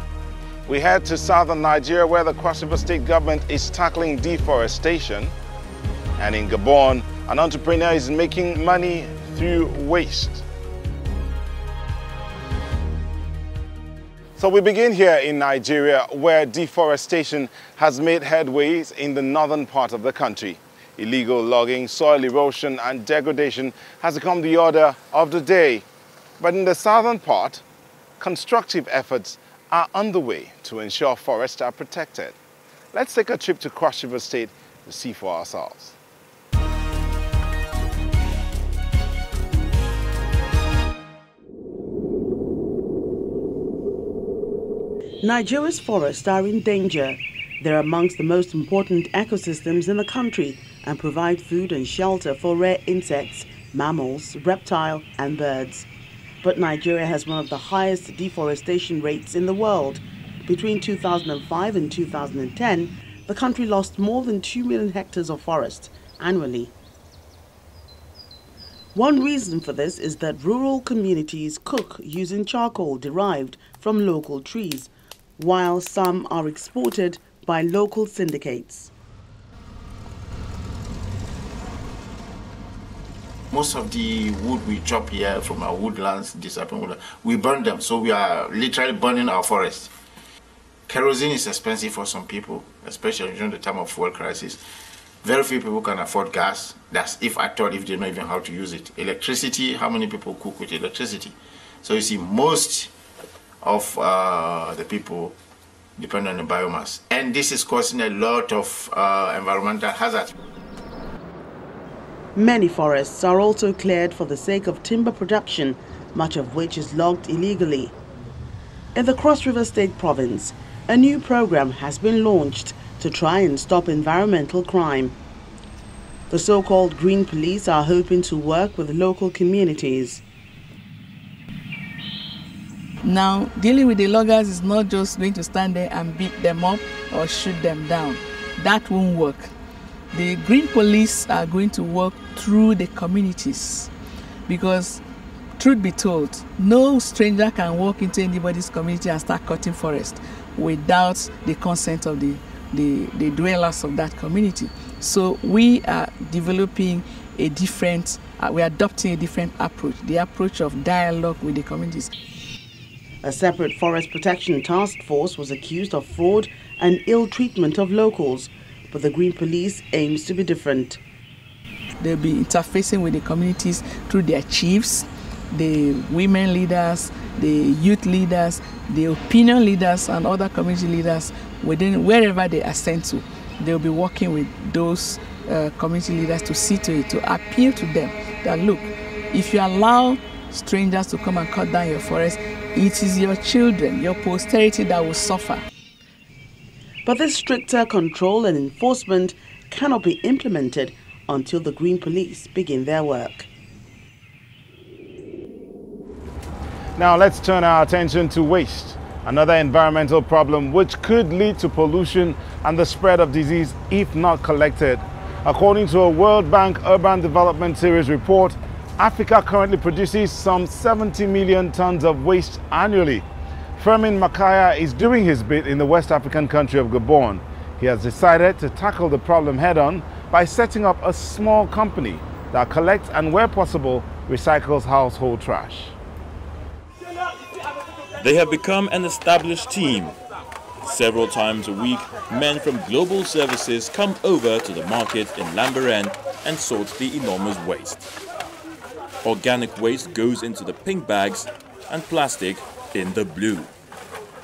we head to southern Nigeria where the Cross River State government is tackling deforestation. And in Gabon, an entrepreneur is making money through waste. So we begin here in Nigeria where deforestation has made headways in the northern part of the country. Illegal logging, soil erosion and degradation has become the order of the day. But in the southern part, constructive efforts are underway to ensure forests are protected. Let's take a trip to Cross River State to see for ourselves. Nigeria's forests are in danger. They're amongst the most important ecosystems in the country and provide food and shelter for rare insects, mammals, reptiles, and birds. But Nigeria has one of the highest deforestation rates in the world. Between 2005 and 2010, the country lost more than 2 million hectares of forest annually. One reason for this is that rural communities cook using charcoal derived from local trees while some are exported by local syndicates. Most of the wood we chop here from our woodlands, disappearing we burn them. So we are literally burning our forest. Kerosene is expensive for some people, especially during the time of fuel crisis. Very few people can afford gas. That's if I thought if they know even how to use it. Electricity, how many people cook with electricity? So you see, most of uh, the people depend on the biomass. And this is causing a lot of uh, environmental hazards. Many forests are also cleared for the sake of timber production, much of which is logged illegally. In the Cross River State Province, a new program has been launched to try and stop environmental crime. The so-called Green Police are hoping to work with local communities. Now, dealing with the loggers is not just going to stand there and beat them up or shoot them down. That won't work. The Green Police are going to work through the communities because, truth be told, no stranger can walk into anybody's community and start cutting forest without the consent of the, the, the dwellers of that community. So we are developing a different, uh, we're adopting a different approach, the approach of dialogue with the communities. A separate forest protection task force was accused of fraud and ill treatment of locals, but the Green Police aims to be different. They'll be interfacing with the communities through their chiefs, the women leaders, the youth leaders, the opinion leaders, and other community leaders within wherever they are sent to. They'll be working with those uh, community leaders to see to it, to appeal to them that look, if you allow strangers to come and cut down your forest, it is your children, your posterity that will suffer. But this stricter control and enforcement cannot be implemented until the Green Police begin their work. Now let's turn our attention to waste, another environmental problem which could lead to pollution and the spread of disease if not collected. According to a World Bank Urban Development Series report, Africa currently produces some 70 million tons of waste annually. Firmin Makaya is doing his bit in the West African country of Gabon. He has decided to tackle the problem head on by setting up a small company that collects and, where possible, recycles household trash. They have become an established team. Several times a week, men from global services come over to the market in Lambaréné and sort the enormous waste. Organic waste goes into the pink bags and plastic in the blue.